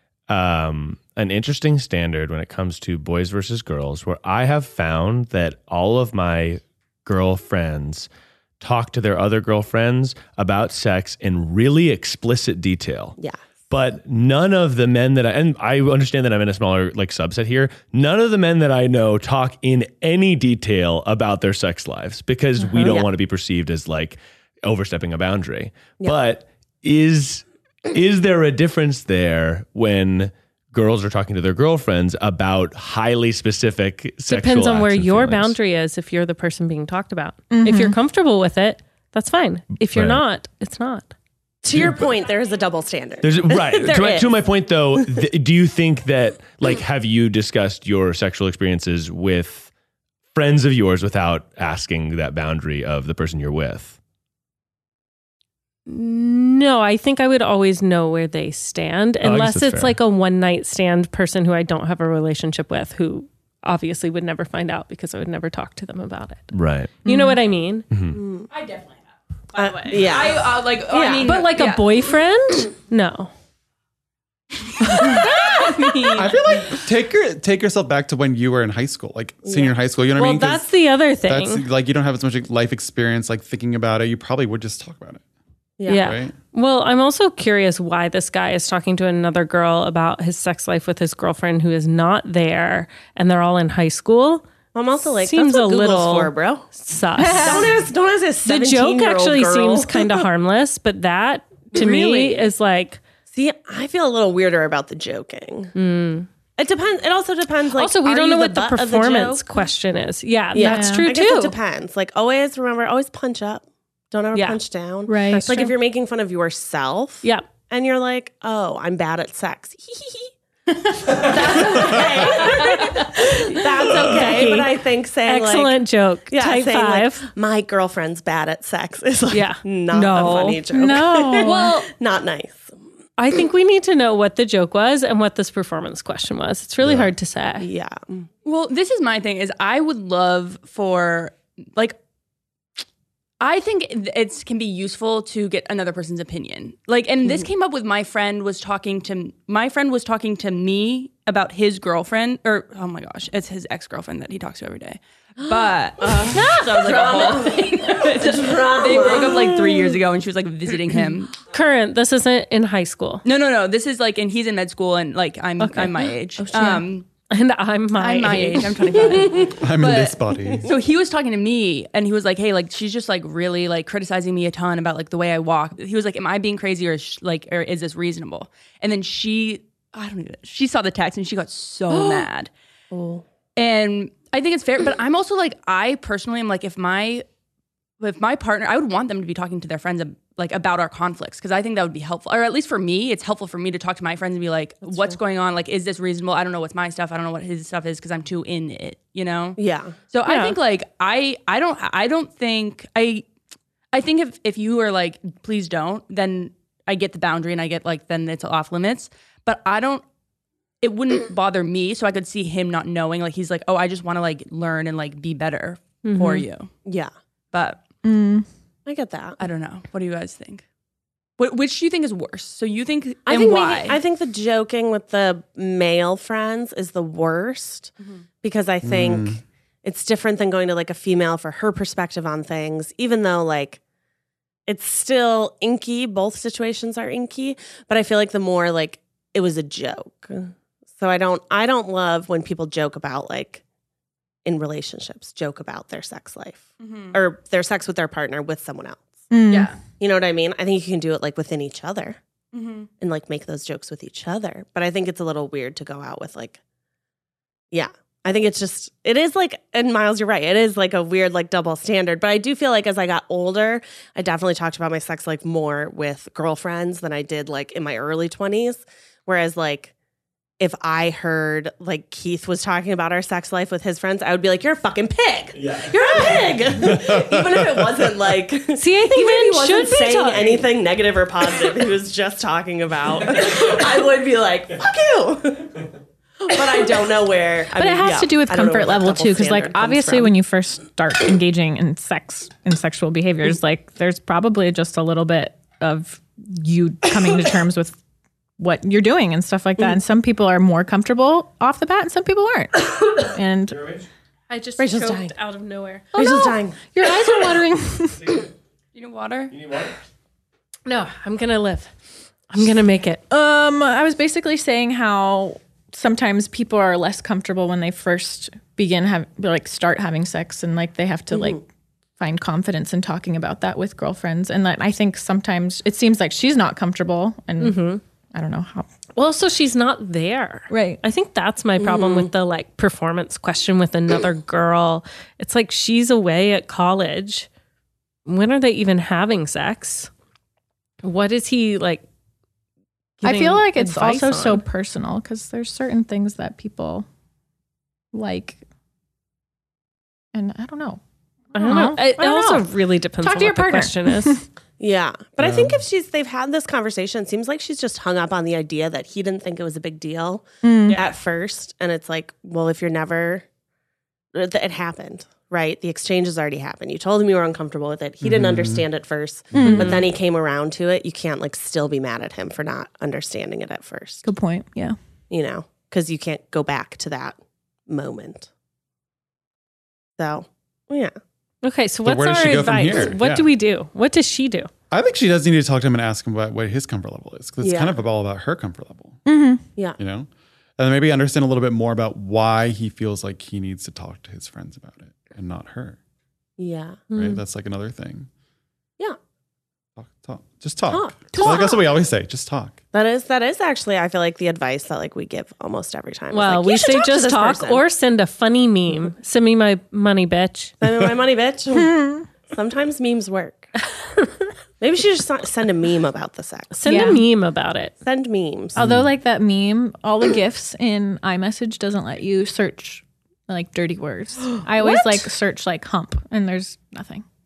um, an interesting standard when it comes to boys versus girls where I have found that all of my girlfriends talk to their other girlfriends about sex in really explicit detail. Yeah. But none of the men that I and I understand that I'm in a smaller like subset here. None of the men that I know talk in any detail about their sex lives because Uh-huh. we don't want to be perceived as like overstepping a boundary. But is is there a difference there when girls are talking to their girlfriends about highly specific sexual Depends on acts where and your feelings? boundary is if you're the person being talked about. If you're comfortable with it, that's fine. If you're Right. not, it's not. To your point, there is a double standard. There's right There to, my, is. to my point though. Th- do you think that like have you discussed your sexual experiences with friends of yours without asking that boundary of the person you're with? No, I think I would always know where they stand Oh, guess unless that's it's fair. like a one night stand person who I don't have a relationship with who obviously would never find out because I would never talk to them about it. Right. You know what I mean? I definitely have. Uh, yeah. I, uh, like, oh, I mean, but like yeah. a boyfriend? no. I feel like take your take yourself back to when you were in high school, like senior in high school. You know what Well, I mean? 'Cause that's the other thing. that's like you don't have as much life experience, like thinking about it. You probably would just talk about it. yeah. right? Well, I'm also curious why this guy is talking to another girl about his sex life with his girlfriend who is not there and they're all in high school. I'm also like, Seems that's what a Google's little- for, bro. Sus. Don't ask, don't ask a the joke 17-year-old actually girl. seems kind of harmless, but that to me Really? is like See, I feel a little weirder about the joking. It depends. It also depends. Like, also we are don't you know what the, butt of performance joke? question is. Yeah, Yeah. that's true I guess too. it depends. Like always, remember always punch up. Don't ever Yeah. punch down. Right. Like That's if you're making fun of yourself. Yeah. And you're like, oh, I'm bad at sex. That's okay. That's okay. But I think saying like- Excellent joke. yeah, Type saying like, five. my girlfriend's bad at sex is like Yeah. not No. a funny joke. No. well, Not nice. I think we need to know what the joke was and what this performance question was. It's really hard to say. Yeah. Well, this is my thing is I would love for like I think it it's- can be useful to get another person's opinion. Like and this came up with my friend was talking to my friend was talking to me about his girlfriend or oh my gosh, it's his ex-girlfriend that he talks to every day. But uh, sounds like a whole thing. they broke up like 3 years ago and she was like visiting him. Current, this isn't in high school. No, no, no. This is like and he's in med school and like I'm I'm my age. um And I'm my, I'm my age. I'm 25. I'm in this body. So he was talking to me and he was like, "Hey, like she's just like really like criticizing me a ton about like the way I walk." He was like, "Am I being crazy or is sh- like or is this reasonable?" And then she I don't even she saw the text and she got so mad. And I think it's fair, but I'm also like I personally am like if my if my partner, I would want them to be talking to their friends ab- like about our conflicts because I think that would be helpful, or at least for me, it's helpful for me to talk to my friends and be like, "What's going on? Like, is this reasonable? I don't know what's my stuff. I don't know what his stuff is because I'm too in it." You know? Yeah. So I think like I I don't I don't think I I think if if you are like please don't then I get the boundary and I get like then it's off limits. But I don't it wouldn't bother me so I could see him not knowing like he's like oh I just want to like learn and like be better for you. Mm-hmm. Yeah. But I get that. I don't know. What do you guys think? What which do you think is worse? So you think and I think why? Maybe, I think the joking with the male friends is the worst because I think Mm. it's different than going to like a female for her perspective on things, even though like it's still inky. Both situations are inky, but I feel like the more like it was a joke. So I don't I don't love when people joke about like in relationships, joke about their sex life or their sex with their partner with someone else. yeah. You know what I mean? I think you can do it like within each other Mm-hmm. and like make those jokes with each other. But I think it's a little weird to go out with like, yeah. I think it's just it is like and Miles, you're right. It is like a weird like double standard. But I do feel like as I got older, I definitely talked about my sex life more with girlfriends than I did like in my early twenties. Whereas like if I heard like Keith was talking about our sex life with his friends, I would be like, "You're a fucking pig. You're a pig." Even if it wasn't like, see, I think men wasn't should be saying talking. anything negative or positive. he was just talking about. I would be like, "Fuck you," but I don't know where. I but it mean, has yeah, to do with I don't know comfort where that level double too, because like standard comes obviously from. when you first start engaging in sex and sexual behaviors, like there's probably just a little bit of you coming to terms with what you're doing and stuff like that. And some people are more comfortable off the bat, and some people aren't. and I just Rachel's choked dying. out of nowhere. Rachel's dying. your eyes are watering. You need water? No, I'm gonna live. I'm gonna make it. Oh, Um, I was basically saying how sometimes people are less comfortable when they first begin have like start having sex and like they have to like find confidence in talking about that with girlfriends and that I think sometimes it seems like she's not comfortable and I don't know how Well, so she's not there. Right. I think that's my problem with the like performance question with another girl. It's like she's away at college. When are they even having sex? What is he like? I feel giving like it's advice also so on? personal because there's certain things that people like and I don't know. I know. don't know. It Uh-huh. I don't also know. really depends Talk on to your what the partner. question is. Yeah. But I think if she's they've had this conversation, it seems like she's just hung up on the idea that he didn't think it was a big deal at first. And it's like, well, if you're never it it happened, right? The exchange has already happened. You told him you were uncomfortable with it. He Mm-hmm. didn't understand at 1st Hmm. but Mm. then he came around to it. You can't like still be mad at him for not understanding it at first. Good point. Yeah. you know, because you can't go back to that moment. So, yeah. Okay, so So what's where does our she go from advice? here? What Yeah. do we do? What does she do? I think she does need to talk to him and ask him what, what his comfort level is because it's Yeah. kind of all about her comfort level, Mm-hmm. Yeah. you know? And then maybe understand a little bit more about why he feels like he needs to talk to his friends about it and not her, Yeah. right? That's like another thing. Yeah. Talk, talk. Just talk. Talk. So, like, that's what we always say. Just talk. That is that is actually I feel like the advice that like we give almost every time. It's Well, like, we you should say talk to just this talk person. or send a funny meme. Send me my money, bitch. send me my money, bitch. Sometimes memes work. Maybe she should just send a meme about the sex. Send Yeah. a meme about it. Send memes. Oh, Although, like that meme, all the gifs in iMessage doesn't let you search like dirty words. I always like search like hump, and there's nothing.